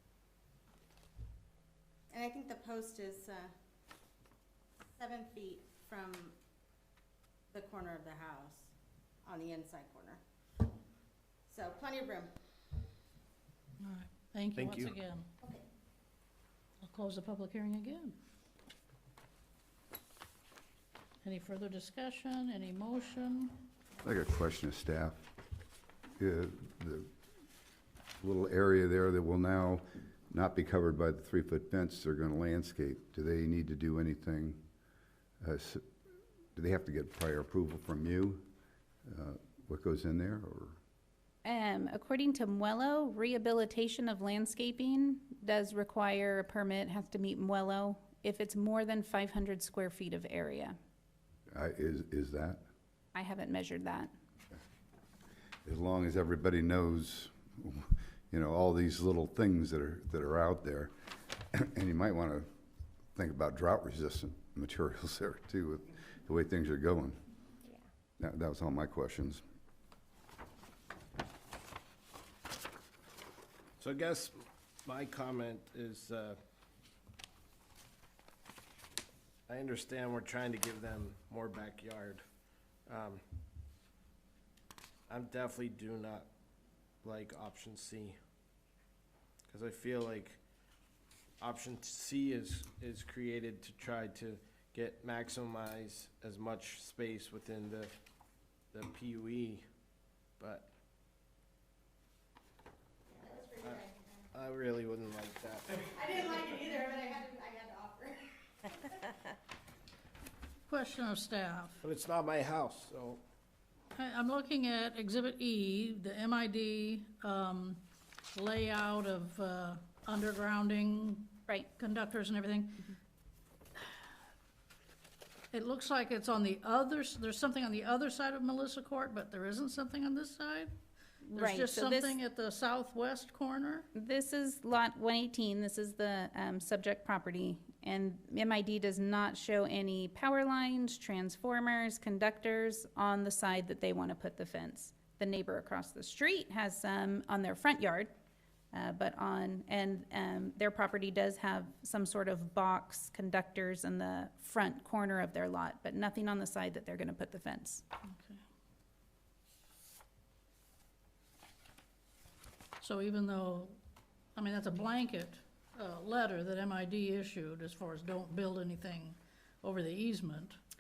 And I think the post is, uh, seven feet from the corner of the house, on the inside corner. So plenty of room. All right. Thank you Thank once you. again. Okay. I'll close the public hearing again. Any further discussion, any motion? I got a question of staff. Uh, The little area there that will now not be covered by the three-foot fence, they're going to landscape. Do they need to do anything? uh, s- Do they have to get prior approval from you, uh, what goes in there, or? Um, according to Muello, rehabilitation of landscaping does require a permit, has to meet Muello if it's more than five hundred square feet of area. I- Is, is that? I haven't measured that. as long as everybody knows, you know, all these little things that are, that are out there. And you might want to think about drought resistant materials there too, with the way things are going. That, that was all my questions. So I guess my comment is, uh, I understand we're trying to give them more backyard. Um, I'm definitely do not like option C. Cause I feel like option C is, is created to try to get maximize as much space within the, the PUE, but I really wouldn't like that. I didn't like it either, but I had to, I had to offer. Question of staff. But it's not my house, so. I- I'm looking at Exhibit E, the MID um, layout of uh, undergrounding Right. conductors and everything. It looks like it's on the other, s- there's something on the other side of Melissa Court, but there isn't something on this side? Right, There's just so this- something at the southwest corner? This is lot one eighteen, this is the, um, subject property, and MID does not show any power lines, transformers, conductors on the side that they wanna put the fence. The neighbor across the street has some on their front yard, uh, but on, and, um, their property does have some sort of box conductors in the front corner of their lot, but nothing on the side that they're gonna put the fence. Okay. So even though, I mean, that's a blanket, uh, letter that MID issued as far as don't build anything over the easement.